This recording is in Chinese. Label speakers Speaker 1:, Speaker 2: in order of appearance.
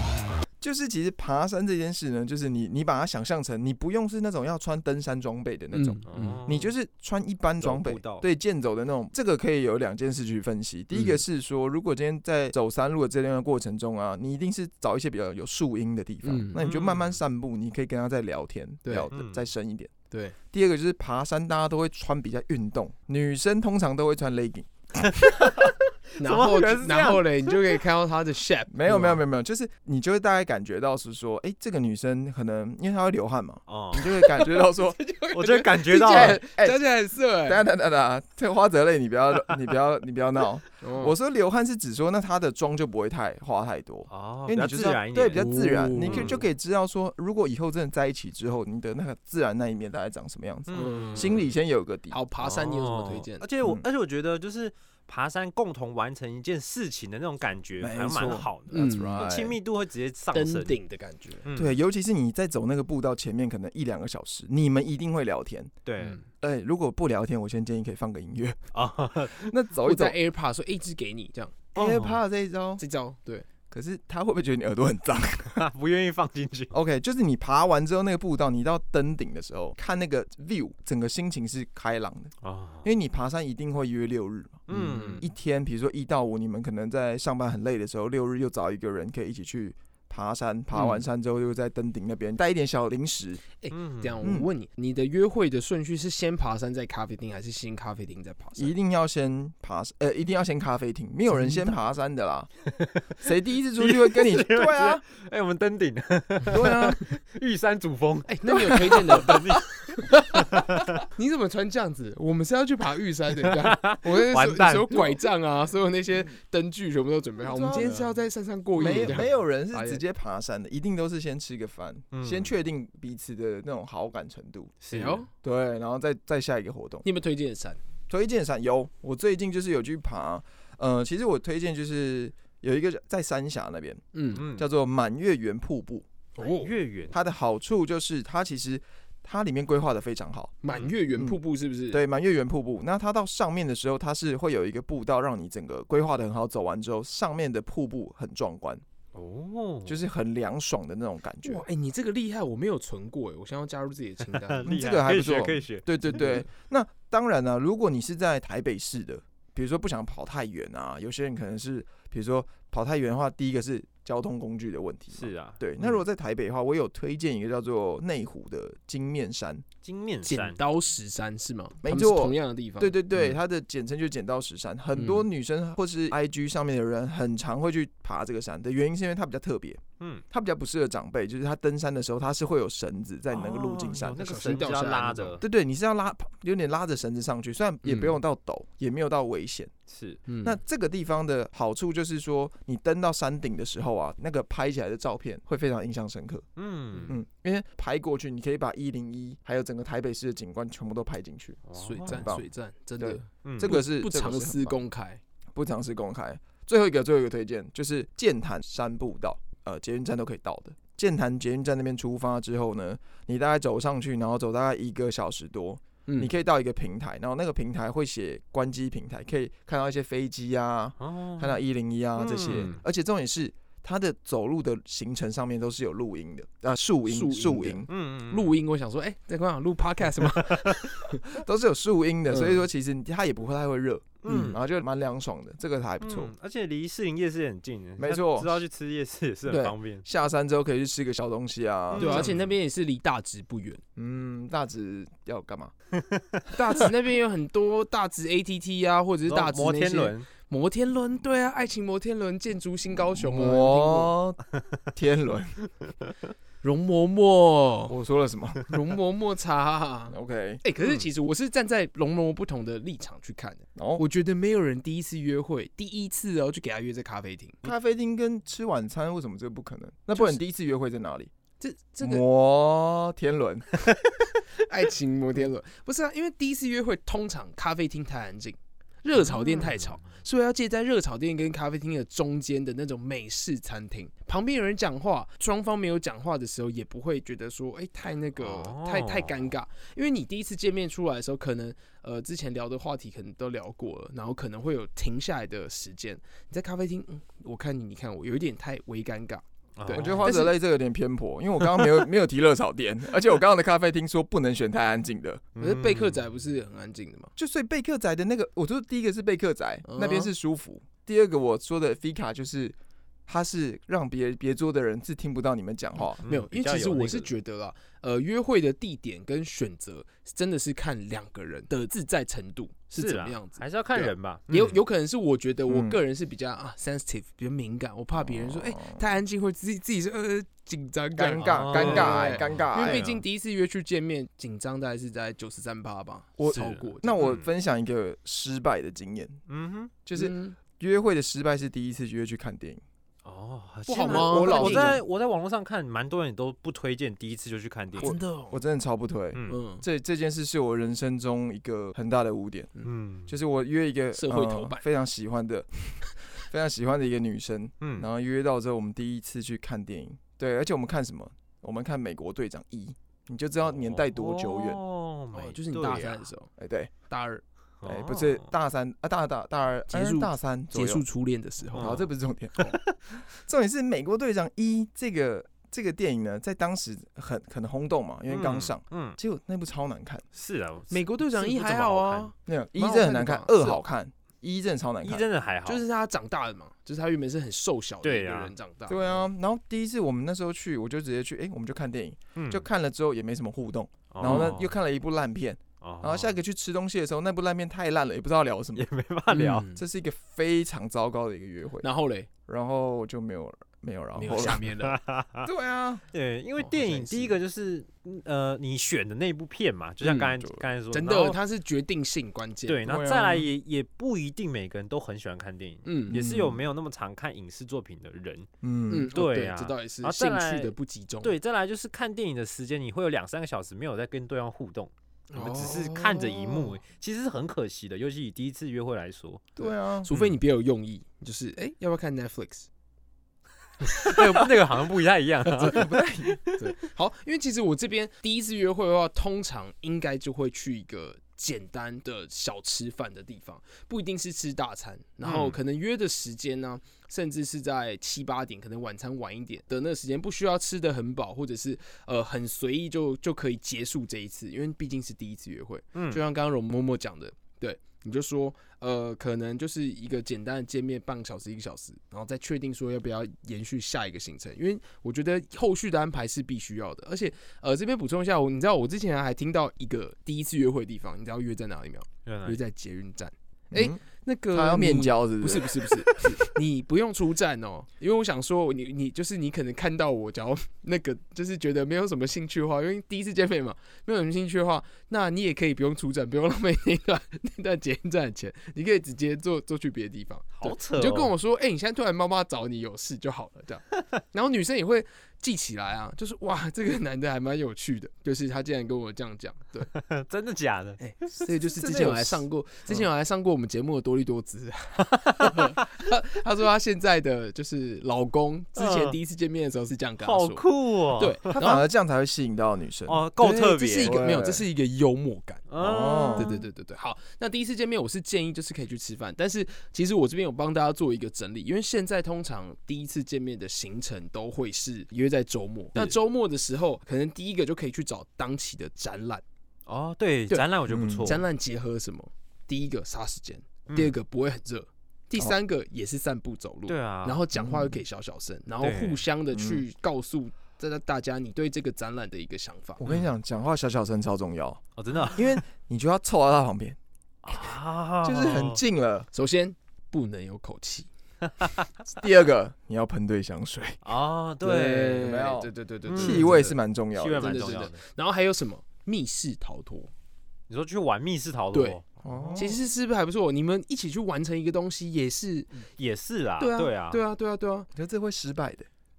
Speaker 1: 就是其实爬山这件事呢，就是你你把它想象成，你不用是那种要穿登山装备的那种。
Speaker 2: 嗯，
Speaker 1: 你就是穿一般装
Speaker 3: 走
Speaker 1: 备
Speaker 3: 步道，
Speaker 1: 对健走的那种，这个可以有两件事去分析。第一个
Speaker 2: 嗯
Speaker 1: 是说，如果今天在走山路的这段过程中啊，你一定是找一些比较有树荫的地方，
Speaker 2: 嗯
Speaker 1: 那你就慢慢
Speaker 3: 嗯
Speaker 1: 散步，你可以跟他再聊天，
Speaker 2: 对
Speaker 1: 聊得
Speaker 3: 嗯
Speaker 1: 再深一点。
Speaker 2: 对，
Speaker 1: 第二个就是爬山，大家都会穿比较运动，女生通常都会穿 legging。
Speaker 2: 然
Speaker 3: 怎么
Speaker 2: 后
Speaker 3: 可能是这样
Speaker 2: 然后嘞，你就可以看到他的 shape。
Speaker 1: 没有没有
Speaker 2: 有，
Speaker 1: 没有没有，就是你就会大概感觉到是说，哎、这个女生可能因为她会流汗嘛，
Speaker 3: 哦，
Speaker 1: 你就会感觉 到说，
Speaker 3: 我就感觉到
Speaker 2: 听起来
Speaker 3: 了，
Speaker 2: 很
Speaker 1: 哎
Speaker 2: 讲起来很色
Speaker 1: 等
Speaker 2: 哎、
Speaker 1: 一下等一下等一下，这花泽类你不要你不要你不要闹。
Speaker 3: 嗯
Speaker 2: 哦
Speaker 1: 我说流汗是指说，那她的妆就不会太花太多。
Speaker 3: 哦，
Speaker 1: 因为
Speaker 3: 比较
Speaker 1: 你就
Speaker 3: 自
Speaker 1: 知道
Speaker 3: 然一点，
Speaker 1: 对比较自然，你可以
Speaker 3: 嗯
Speaker 1: 就可以知道说，如果以后真的在一起之后，你的那个自然那一面大概长什么样子，
Speaker 2: 嗯
Speaker 1: 心里先有个底。
Speaker 2: 好，爬山你有什么推荐
Speaker 3: 哦？而且我
Speaker 1: 嗯，
Speaker 3: 而且我觉得就是爬山共同完成一件事情的那种感觉，
Speaker 1: 没
Speaker 3: 还蛮
Speaker 1: 错
Speaker 3: 好的，
Speaker 1: ，That's
Speaker 2: 嗯
Speaker 1: right，
Speaker 3: 亲密度会直接上
Speaker 2: 登
Speaker 3: 升。
Speaker 2: 顶的感觉。
Speaker 3: 嗯
Speaker 1: 对，尤其是你在走那个步道前面，可能一两个小时，你们一定会聊天。
Speaker 3: 对
Speaker 2: 嗯，
Speaker 1: 哎，如果不聊天，我先建议可以放个音乐。
Speaker 3: 啊，
Speaker 1: 那走
Speaker 2: 我
Speaker 1: 一走
Speaker 2: 在 AirPod 说，哎、一支给你，这样
Speaker 3: 哦
Speaker 1: ，AirPod 这一招，
Speaker 2: 这招对，
Speaker 1: 可是他会不会觉得你耳朵很脏
Speaker 3: 不愿意放进去。
Speaker 1: ？OK，就是你爬完之后那个步道，你到登顶的时候，看那个 view，整个心情是开朗的，
Speaker 3: 哦
Speaker 1: 因为你爬山一定会约六日嘛。
Speaker 3: 嗯
Speaker 1: 一天，比如说一到五，你们可能在上班很累的时候，六日又找一个人可以一起去爬山，爬
Speaker 2: 嗯
Speaker 1: 完山之后又在登顶那边带一点小零食。
Speaker 3: 嗯
Speaker 2: 这样
Speaker 1: 嗯
Speaker 2: 我问你，你的约会的顺序是先爬山再咖啡厅，还是先咖啡厅再爬山
Speaker 1: 一？定要先爬，呃，一定要先咖啡厅，没有人先爬山的啦。谁第一次出去会 跟你？
Speaker 3: 第一次
Speaker 1: 对啊，
Speaker 3: 哎，我们登顶，
Speaker 1: 对啊，
Speaker 3: 玉山主峰，
Speaker 2: 哎、那你有推荐的
Speaker 3: 登顶
Speaker 2: 你怎么穿这样子？我们是要去爬玉山的，你 看我那
Speaker 3: 完蛋
Speaker 2: 所有拐杖啊，所有那些灯具全部都准备好。我
Speaker 1: 我知道
Speaker 2: 们今天是要在山上过
Speaker 1: 没
Speaker 2: 夜
Speaker 1: 有
Speaker 2: 的。
Speaker 1: 没有人是
Speaker 2: 哎呀
Speaker 1: 直接爬山的，一定都是先吃个饭，
Speaker 3: 嗯
Speaker 1: 先确定彼此的那种好感程度，
Speaker 3: 是
Speaker 2: 哎呦
Speaker 1: 对，啊然后再再下一个活动。
Speaker 2: 你有没有推荐的山？
Speaker 1: 推荐山有，我最近就是有去爬，呃，其实我推荐就是有一个在三峡那边
Speaker 2: 嗯，
Speaker 3: 嗯，
Speaker 1: 叫做满月园瀑布，
Speaker 2: 哦，
Speaker 3: 月圆，
Speaker 1: 它的好处就是它其实它里面规划的非常好，
Speaker 2: 满月圆瀑布是不是？，
Speaker 1: 对，满月园瀑布。那它到上面的时候，它是会有一个步道让你整个规划的很好，走完之后上面的瀑布很壮观，
Speaker 3: 哦，
Speaker 1: 就是很凉爽的那种感觉
Speaker 2: 哇，。哎、你这个厉害，我没有存过哎，我想要加入自己的清 单。
Speaker 3: 厉害
Speaker 1: 这个还
Speaker 3: 可以
Speaker 1: 不错
Speaker 3: 学，可以学。
Speaker 1: 对对对，那当然了、如果你是在台北市的，比如说不想跑太远啊，有些人可能是，比如说跑太远的话，第一个是交通工具的问题，
Speaker 3: 是，啊，
Speaker 1: 对。那如果在台北的话，我有推荐一个叫做内湖的金面山，
Speaker 3: 金面
Speaker 2: 剪
Speaker 3: 山，
Speaker 2: 刀石山是吗？
Speaker 1: 没
Speaker 2: 他们
Speaker 1: 错
Speaker 2: 是同样的地方。
Speaker 1: 对对对，
Speaker 2: 嗯
Speaker 1: 它的简称就剪刀石山，很多
Speaker 2: 嗯
Speaker 1: 女生或是 IG 上面的人很常会去爬这个山的原因是因为它比较特别，
Speaker 3: 嗯，
Speaker 1: 它比较不适合长辈，就是它登山的时候它是会有绳子在你那个路径
Speaker 3: 哦
Speaker 1: 上
Speaker 3: 有，那个
Speaker 2: 小心
Speaker 3: 绳
Speaker 2: 掉
Speaker 3: 子
Speaker 2: 下
Speaker 3: 要
Speaker 2: 来
Speaker 3: 拉
Speaker 2: 那种
Speaker 3: 的，
Speaker 1: 对对，你是要拉，有点拉着绳子上去，虽然也不用
Speaker 2: 嗯
Speaker 1: 到陡，也没有到危险。
Speaker 3: 是
Speaker 2: 嗯
Speaker 1: 那这个地方的好处就是说，你登到山顶的时候啊，那个拍起来的照片会非常印象深刻。
Speaker 3: 嗯，
Speaker 1: 嗯，因为拍过去，你可以把一零一还有整个台北市的景观全部都拍进去。
Speaker 2: 水
Speaker 3: 哦
Speaker 2: 站
Speaker 1: 很棒
Speaker 2: 水站真的
Speaker 1: 对这个是
Speaker 2: 不
Speaker 1: 这个
Speaker 2: 藏
Speaker 1: 是很
Speaker 2: 私
Speaker 1: 棒
Speaker 2: 公开，
Speaker 1: 不尝试公开。最后一个最后一个推荐就是剑潭山步道，呃，捷运站都可以到的。剑潭捷运站那边出发之后呢，你大概走上去，然后走大概一个小时多，
Speaker 2: 嗯
Speaker 1: 你可以到一个平台，然后那个平台会写关机平台，可以看到一些飞机啊，
Speaker 3: 哦
Speaker 1: 看到一零一啊这些，
Speaker 3: 嗯
Speaker 1: 而且重点是它的走路的行程上面都是有录音的，啊，树
Speaker 2: 树
Speaker 1: 荫
Speaker 2: 荫
Speaker 1: 树
Speaker 2: 的
Speaker 1: 荫
Speaker 3: 嗯嗯
Speaker 2: 录音，我想说，哎，在官网录 podcast 吗？
Speaker 1: 都是有树荫的，所以
Speaker 2: 嗯
Speaker 1: 说其实它也不会太会热，
Speaker 3: 嗯
Speaker 1: 然后就蛮凉爽的，这个还不错。
Speaker 3: 嗯而且离士林夜市也很近的，
Speaker 1: 没
Speaker 3: 他
Speaker 1: 错
Speaker 3: 知道去吃夜市也是很
Speaker 1: 对
Speaker 3: 方便。
Speaker 1: 下山之后可以去吃个小东西啊，
Speaker 2: 对
Speaker 3: 嗯
Speaker 2: 啊，而且那边也是离大直不远，
Speaker 1: 嗯，大直要干嘛？
Speaker 2: 大直那边有很多大直 ATT 啊，或者是
Speaker 3: 然后
Speaker 2: 大直
Speaker 3: 哦摩
Speaker 2: 那
Speaker 3: 天
Speaker 2: 些，
Speaker 3: 轮，
Speaker 2: 摩天轮，对啊，爱情摩天轮，建筑新高雄啊，哦，
Speaker 1: 摩天轮，
Speaker 2: 容嬷嬷，
Speaker 1: 我说了什 么
Speaker 2: 容嬷嬷茶。
Speaker 1: ？OK，
Speaker 2: 哎、可是
Speaker 3: 嗯
Speaker 2: 其实我是站在容嬷嬷不同的立场去看的。
Speaker 1: 然后
Speaker 2: 我觉得没有人第一次约会，第一次哦就给他约在咖啡厅，
Speaker 1: 咖啡厅跟吃晚餐为什么这个不可能？那不然
Speaker 2: 就是
Speaker 1: 你第一次约会在哪里？
Speaker 2: 这这个
Speaker 1: 摩天轮，
Speaker 2: 爱情摩天轮不是啊，因为第一次约会通常咖啡厅太安静，热炒店太吵，所以要借在热炒店跟咖啡厅的中间的那种美式餐厅，旁边有人讲话，双方没有讲话的时候也不会觉得说，哎、太那个，
Speaker 3: 哦
Speaker 2: 太太尴尬，因为你第一次见面出来的时候，可能呃之前聊的话题可能都聊过了，然后可能会有停下来的时间，你在咖啡厅，嗯，我看你，你看我，有一点太微尴尬，对
Speaker 1: 我觉
Speaker 3: 哦
Speaker 1: 得花泽类这个有点偏颇，因为我刚刚没 有没有提热炒店，而且我刚刚的咖啡厅说不能选太安静的，
Speaker 3: 嗯
Speaker 2: 可是贝克仔不是很安静的吗？
Speaker 1: 就所以贝克仔的那个，我说第一个是贝克仔
Speaker 2: 嗯
Speaker 1: 那边是舒服，第二个我说的 Fika 就是。它是让别别桌的人是听不到你们讲话，
Speaker 3: 嗯
Speaker 2: 没有，
Speaker 3: 比
Speaker 2: 因为
Speaker 3: 较
Speaker 2: 其实
Speaker 3: 有
Speaker 2: 我
Speaker 3: 那
Speaker 2: 是
Speaker 3: 个
Speaker 2: 觉得啦，呃，约会的地点跟选择真的是看两个人的自在程度是
Speaker 3: 是
Speaker 2: 怎
Speaker 3: 啦
Speaker 2: 么样子。
Speaker 3: 还是要看
Speaker 2: 对啊
Speaker 3: 人吧，
Speaker 2: 也有
Speaker 3: 嗯
Speaker 2: 有可能是我觉得我
Speaker 1: 嗯
Speaker 2: 个人是比较啊 sensitive，比较敏感，我怕别人说哎、
Speaker 1: 哦
Speaker 2: 太安静或者自己自己是呃紧张感
Speaker 1: 尴。尬
Speaker 3: 哦
Speaker 1: 尴尬哎
Speaker 2: 对
Speaker 1: 尴尬
Speaker 2: 因为
Speaker 1: 哎
Speaker 2: 毕竟第一次约去见面，紧张大概是在九十三趴吧，
Speaker 1: 我
Speaker 2: 超过。
Speaker 1: 那我
Speaker 3: 嗯
Speaker 1: 分享一个失败的经验，
Speaker 3: 嗯哼，
Speaker 1: 就
Speaker 2: 就是
Speaker 1: 约会的失败是第一次约去看电影，
Speaker 3: 哦，
Speaker 2: 不
Speaker 3: 其
Speaker 2: 好
Speaker 3: 实
Speaker 2: 吗
Speaker 3: 我
Speaker 1: 看
Speaker 3: 我
Speaker 1: 电影
Speaker 3: 在我在网络上看，蛮多人都不推荐第一次就去看电
Speaker 2: 真
Speaker 3: 影。
Speaker 2: 的哦，
Speaker 1: 我真的超不推。
Speaker 3: 嗯
Speaker 2: 嗯，
Speaker 1: 这这件事是我人生中一个很大的污点，
Speaker 3: 嗯，
Speaker 1: 就是是我约一个
Speaker 2: 社会头版
Speaker 1: 呃非常喜欢的、非常喜欢的一个女生，
Speaker 3: 嗯
Speaker 1: 然后约到之后，我们第一次去看电影，对，而且我们看什么？我们看《美国队长一》，你就知道年代多久远。
Speaker 3: 哦，
Speaker 2: 哦
Speaker 3: 美
Speaker 2: 就是你
Speaker 3: 队
Speaker 2: 大
Speaker 3: 啊
Speaker 2: 三的时候，
Speaker 1: 哎，对，
Speaker 2: 大二
Speaker 1: 哎，不是
Speaker 3: 哦
Speaker 1: 大三啊，大大大二，
Speaker 2: 结束
Speaker 1: 哎大三左
Speaker 2: 结
Speaker 1: 右
Speaker 2: 束初恋的时候，
Speaker 3: 嗯
Speaker 1: 好，这不是重点，哦 重点是《美国队长一》这个这个电影呢，在当时很很轰动嘛，因为刚上，，
Speaker 3: 嗯，嗯
Speaker 1: 结果那部超难看。
Speaker 3: 是啊，
Speaker 2: 美国队长
Speaker 3: 是
Speaker 2: 一
Speaker 3: 不
Speaker 2: 还
Speaker 3: 怎么
Speaker 2: 好
Speaker 3: 好
Speaker 2: 啊
Speaker 3: 看，
Speaker 1: 没有，一
Speaker 2: 蛮好
Speaker 1: 阵
Speaker 2: 看
Speaker 1: 很
Speaker 2: 的
Speaker 1: 难看
Speaker 2: 吧，
Speaker 1: 二
Speaker 2: 是哦
Speaker 1: 好看，一阵超难
Speaker 3: 一
Speaker 1: 看。
Speaker 3: 真的还好，
Speaker 2: 就是他长大了嘛，就是他原本是很瘦小的
Speaker 3: 对
Speaker 2: 一个
Speaker 3: 啊
Speaker 2: 人长大。
Speaker 1: 对啊，然后第一次我们那时候去，我就直接去，哎，我们就看电影，
Speaker 3: 嗯
Speaker 1: 就看了之后也没什么互动，
Speaker 3: 哦
Speaker 1: 然后呢又看了一部烂片，
Speaker 3: 哦
Speaker 1: 然后下一个去吃东西的时候，那部烂片太烂了，也不知道聊什么
Speaker 3: 也，没办法聊，
Speaker 2: 嗯
Speaker 1: 这是一个非常糟糕的一个 约会，
Speaker 2: 然后嘞，
Speaker 1: 然后就没有没有然
Speaker 2: 没有
Speaker 1: 后
Speaker 2: 下
Speaker 1: 了，
Speaker 2: 面了。
Speaker 1: 对啊，
Speaker 3: 对，因为
Speaker 2: 哦好
Speaker 3: 电
Speaker 2: 像
Speaker 3: 影
Speaker 2: 也
Speaker 3: 第一
Speaker 2: 是
Speaker 3: 个就是嗯呃你选的那部片嘛，就像
Speaker 2: 嗯
Speaker 3: 刚才
Speaker 1: 就
Speaker 3: 刚才说
Speaker 2: 真
Speaker 3: 然
Speaker 2: 的，
Speaker 3: 后
Speaker 2: 它是决定性关键。
Speaker 3: 对，然后
Speaker 1: 对
Speaker 3: 再
Speaker 1: 啊
Speaker 3: 来也也不一定每个人都很喜欢看电影，
Speaker 2: 嗯，
Speaker 3: 也
Speaker 2: 嗯
Speaker 3: 是有
Speaker 1: 嗯
Speaker 3: 没有那么常看影视作品的人。
Speaker 2: 嗯，
Speaker 1: 嗯
Speaker 2: 哦，
Speaker 3: 对
Speaker 2: 对，
Speaker 3: 啊
Speaker 2: 这倒也是
Speaker 3: 然后再
Speaker 2: 兴
Speaker 3: 来
Speaker 2: 趣的不集中。
Speaker 3: 对，再来就是看电影的时间，你会有两三个小时没有在跟对方互动，你们只是看着荧幕
Speaker 2: 哦，
Speaker 3: 其实是很可惜的。尤其以第一次约会来 说，
Speaker 1: 对啊，
Speaker 3: 嗯
Speaker 2: 除非你别有用意，就是哎，要不要看 Netflix？
Speaker 3: 那个那个好像不太一 样啊。
Speaker 2: 好，因为其实我这边第一次约会的话，通常应该就会去一个简单的小吃饭的地方，不一定是吃大餐，然后
Speaker 3: 嗯
Speaker 2: 可能约的时间呢，甚至是在七八点，可能晚餐晚一点的那个时间，不需要吃的很饱，或者是呃很随意就就可以结束这一次，因为毕竟是第一次约会。
Speaker 3: 嗯
Speaker 2: 就像刚刚容嬷嬷讲的，对，你就说，呃，可能就是一个简单的见面，半个小时、一个小时，然后再确定说要不要延续下一个行程，因为我觉得后续的安排是必须要的。而且，呃，这边补充一下，我你知道我之前还听到一个第一次约会的地方，你知道约在哪里没有？
Speaker 3: 原来
Speaker 2: 约在捷运站。
Speaker 1: 哎
Speaker 2: 哎，那个
Speaker 1: 他要面
Speaker 2: 你
Speaker 1: 交是
Speaker 2: 不是
Speaker 1: 是？
Speaker 2: 不是不是，你 不用出战哦，因为我想说你，你就是你可能看到我，假如那个就是觉得没有什么兴趣的话，因为第一次见面嘛，没有什么兴趣的话，那你也可以不用出战，不用浪费那段那段捷运站的钱，你可以直接坐坐去别的地方。对
Speaker 3: 好扯、哦，
Speaker 2: 你就跟我说，哎、你现在突然妈妈找你有事就好了，这样。然后女生也会记起来啊，就是哇，这个男的还蛮有趣的，就是他竟然跟我这样讲，对，
Speaker 3: 真的假的？
Speaker 2: 哎、这个就是
Speaker 1: 真
Speaker 2: 之
Speaker 1: 的
Speaker 2: 前
Speaker 1: 有
Speaker 2: 有来上过，之前
Speaker 1: 嗯
Speaker 2: 有来上过我们节目的多利多姿，啊 他他说他现在的就是老公，之前
Speaker 3: 嗯
Speaker 2: 第一次见面的时候是这样跟他
Speaker 3: 好
Speaker 2: 说，
Speaker 3: 酷哦！
Speaker 2: 对，，
Speaker 1: 他
Speaker 2: 然
Speaker 1: 反
Speaker 2: 后
Speaker 1: 而这样才会吸引到女生。
Speaker 3: 哦，够
Speaker 2: 对
Speaker 3: 特
Speaker 2: 这是一
Speaker 3: 别。
Speaker 2: 个没有，
Speaker 1: 对
Speaker 2: 这是一个幽默感。
Speaker 3: 哦，
Speaker 2: 对对对对对，好，那第一次见面我是建议就是可以去吃饭，但是其实我这边有帮大家做一个整理，因为现在通常第一次见面的行程都会是约在周末，那周末的时候可能第一个就可以去找当期的展览，
Speaker 3: 哦，对，
Speaker 2: 对
Speaker 3: 展览我觉得不
Speaker 1: 嗯
Speaker 3: 错。
Speaker 2: 展览结合什么？第一个杀时间，
Speaker 3: 嗯
Speaker 2: 第二个不会很热，第三个也是散步走路，
Speaker 3: 对啊，
Speaker 2: 然后讲话又可以小小声，然后
Speaker 3: 对
Speaker 2: 互相的去告诉大家大家你对这个展览的一个想法。
Speaker 1: 我跟你讲，讲话小小声超重要，
Speaker 3: 哦， 真的
Speaker 1: 因为你就要凑到他旁边，
Speaker 3: 啊，
Speaker 1: 就是很近了。
Speaker 2: 首先不能有口气，
Speaker 1: 第二个，你要喷对香水，
Speaker 3: 哦，
Speaker 1: 有
Speaker 3: 对，
Speaker 1: 没有
Speaker 2: 哎对对对对
Speaker 3: 嗯
Speaker 2: 对，
Speaker 1: 气味
Speaker 2: 对
Speaker 1: 是蛮重要
Speaker 3: 气味
Speaker 1: 的。
Speaker 3: 蛮
Speaker 2: 真的
Speaker 3: 重
Speaker 2: 真
Speaker 3: 要
Speaker 2: 的
Speaker 3: 的。
Speaker 2: 然后还有什么密室逃脱？
Speaker 3: 你说去玩密室逃脱，
Speaker 2: 对
Speaker 1: 哦
Speaker 2: 其实是不是还不错？你们一起去完成一个东西也是，
Speaker 3: 也是啦，
Speaker 2: 对啊，
Speaker 3: 对啊，
Speaker 2: 对啊，对啊啊，对啊，
Speaker 1: 我觉得这会失败的，